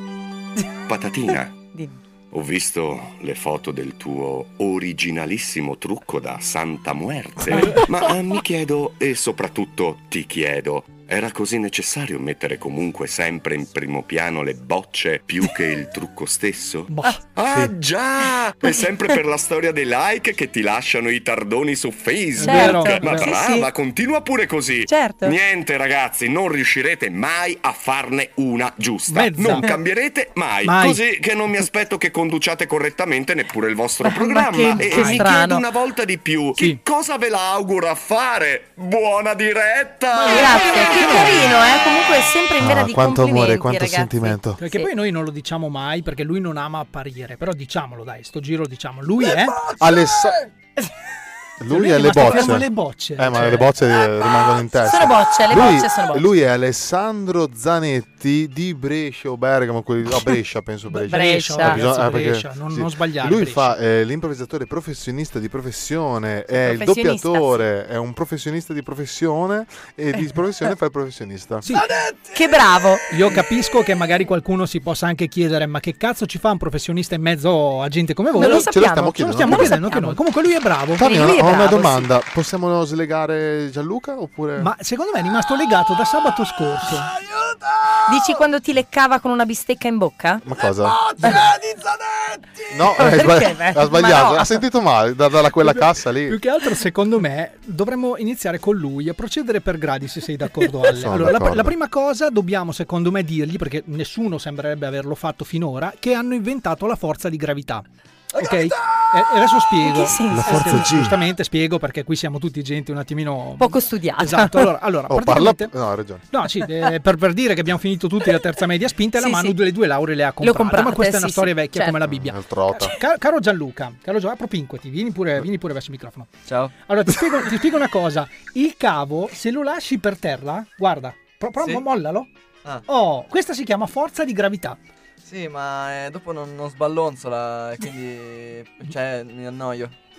Patatina. Ho visto le foto del tuo originalissimo trucco da Santa Muerte, ma eh, mi chiedo e soprattutto ti chiedo, era così necessario mettere comunque sempre in primo piano le bocce più che il trucco stesso? Ah già! È sempre per la storia dei like che ti lasciano i tardoni su Certo, Facebook. è Ma vero. Sì, brava, sì. continua pure così. Certo. Niente ragazzi, non riuscirete mai a farne una giusta. Mezza. Non cambierete mai. Mai. Così che non mi aspetto che conduciate correttamente neppure il vostro programma. che- e che mi strano. chiedo una volta di più, che cosa ve la auguro a fare? Buona diretta! Grazie, che carino, eh? Comunque è sempre in Ah, vera di quanto amore, complimenti, quanto ragazzi. sentimento. Perché Sì. poi noi non lo diciamo mai perché lui non ama apparire, però diciamolo dai, sto giro lo diciamo. Lui è Alessa- Lui è è le rimasto fermo bocce. alle bocce, Eh, ma cioè. le bocce eh, rimangono in testa. Sono bocce, le lui, bocce sono bocce. Lui è Alessandro Zanetti di Brescia o Bergamo, quelli, no, Brescia penso Brescia. Brescia, Eh, bisogna- ragazzi, eh, perché- Brescia, non- non sbagliare, Lui Brescia. fa eh, l'improvvisatore professionista di professione, è il Professionista, doppiatore, è un professionista di professione e di professione fa il professionista. Sì. Che bravo! Io capisco che magari qualcuno si possa anche chiedere ma che cazzo ci fa un professionista in mezzo a gente come voi? Non lo Ce lo sappiamo. stiamo Ce lo chiedendo. stiamo Non lo chiedendo anche noi. Comunque lui è bravo. Tony, ho una, ho una domanda, possiamo slegare Gianluca oppure... Ma secondo me è rimasto legato da sabato scorso. Dici quando ti leccava con una bistecca in bocca? Ma cosa? Eh. No, eh, Perché, sbagli- beh? ha sbagliato, Ma no. ha sentito male da- dalla quella cassa lì. Più che altro, secondo me, dovremmo iniziare con lui e procedere per gradi, se sei d'accordo Ale. Sono Allora, la, d'accordo. la prima cosa dobbiamo, secondo me, dirgli, perché nessuno sembrerebbe averlo fatto finora, che hanno inventato la forza di gravità. Ok? E e adesso spiego. La forza Eh, G. Giustamente spiego perché qui siamo tutti gente un attimino... Poco studiata. Esatto, allora, allora Oh, parla... praticamente- No, ha ragione. No, sì, eh, per, per dire che abbiamo finito tutti la terza media spinta e la Sì, mano sì. le due lauree le ha comprate, L'ho comprate, ma questa è una sì, storia sì, vecchia certo. come la Bibbia. Il trota. Ca- Caro, Gianluca, caro Gianluca, propinquati, vieni pure, vieni pure verso il microfono. Ciao. Allora, ti spiego, ti spiego una cosa. Il cavo, se lo lasci per terra, guarda, pro- pro- Sì. mollalo. Ah. Oh, questa si chiama forza di gravità. Sì, ma eh, dopo non, non sballonzola e quindi cioè, mi annoio.